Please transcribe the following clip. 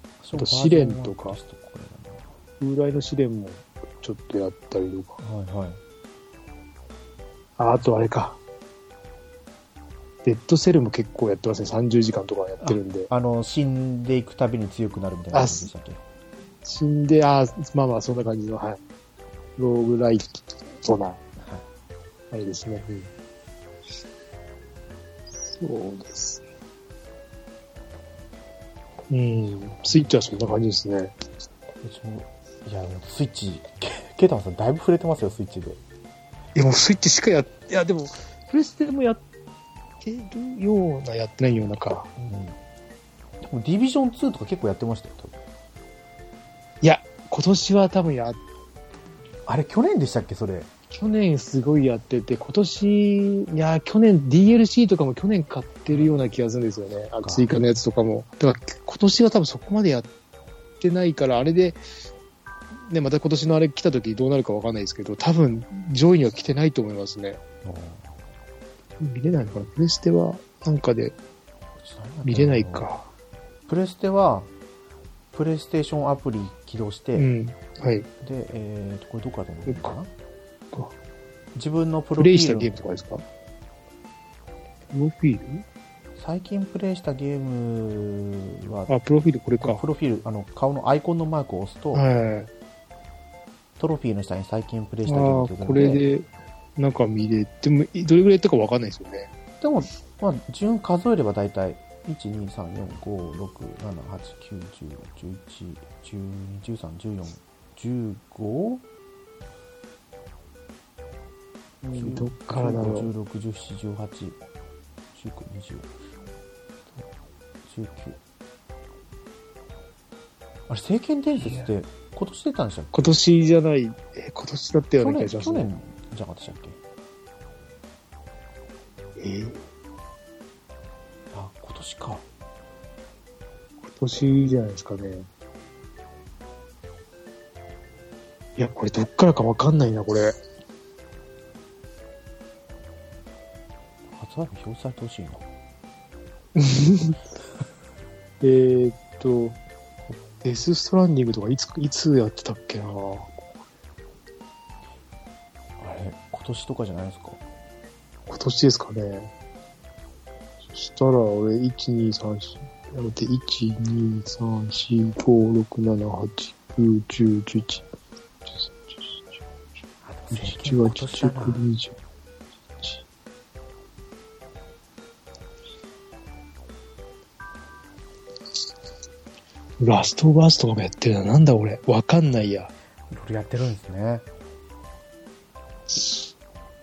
そあと試練とかバージョンワンですとこ風来の試練もちょっとやったりとか、れだなはいはい。ああとあれか。デッドセルも結構やってますね。30時間とかやってるんで。あの、死んでいくたびに強くなるみたいな感じでしたっけ死んで、ああ、まあまあ、そんな感じの、はい。ローグライトな、あれですね。うんそうですね。うん。スイッチはそんな感じですね。私もいや、もうスイッチ、ケケイタマンさんだいぶ触れてますよ、スイッチで。いや、もうスイッチしかやっ、いや、でも、プレステもやってるような、やってないようなか。うん。でもディビジョン2とか結構やってましたよ、多分いや、今年は多分やっあれ、去年でしたっけ、それ。去年すごいやってて、今年、いや、去年 DLC とかも去年買ってるような気がするんですよね。あの追加のやつとかも。だから今年は多分そこまでやってないから、あれで、ね、また今年のあれ来た時どうなるかわかんないですけど、多分上位には来てないと思いますね。見れないのかなプレステはなんかで 見れない。か。プレステは、プレイステーションアプリ起動して、うん。はい。で、えーと、これどこからでもいいのかなそっか自分のプロプフレィイしたーゲールムとかですかプロフィー最近プレイしたゲームはル、あ、プロフィールこれか。プロフィール、あの、顔のアイコンのマークを押すと、はい。トロフィーの下に最近プレイしたゲーあムあっていうー、のこれで、なんか見れても、いどれぐらいやったかわかんないですよね。でも、まあ、順数えれば大体、1、2、3、4、5、6、7、8、9、10、11、12、13、14、15、どっからだろう ?16、17、18、19、20、19。あれ、聖剣伝説って今年出たんでしたっ今年じゃない、え今年だったけよ去うな気年、がします去ね。年じゃなかったでしたっけえーあ、今年か。今年じゃないですかね。いや、これどっからかわかんないな、これ。発売日表示されてほしいな。えーっと、デスストランディングとかいつ、いつやってたっけなあれ、今年とかじゃないですか。今年ですかね。そしたら、俺、1、2、3、4、やめて、1、2、3、4、5、6、7、8、9、10、11、あでも12、政権13、今14、年だ15、な20。ラストバースとかもやってるな。なんだ俺。わかんないや。いろいろやってるんですね。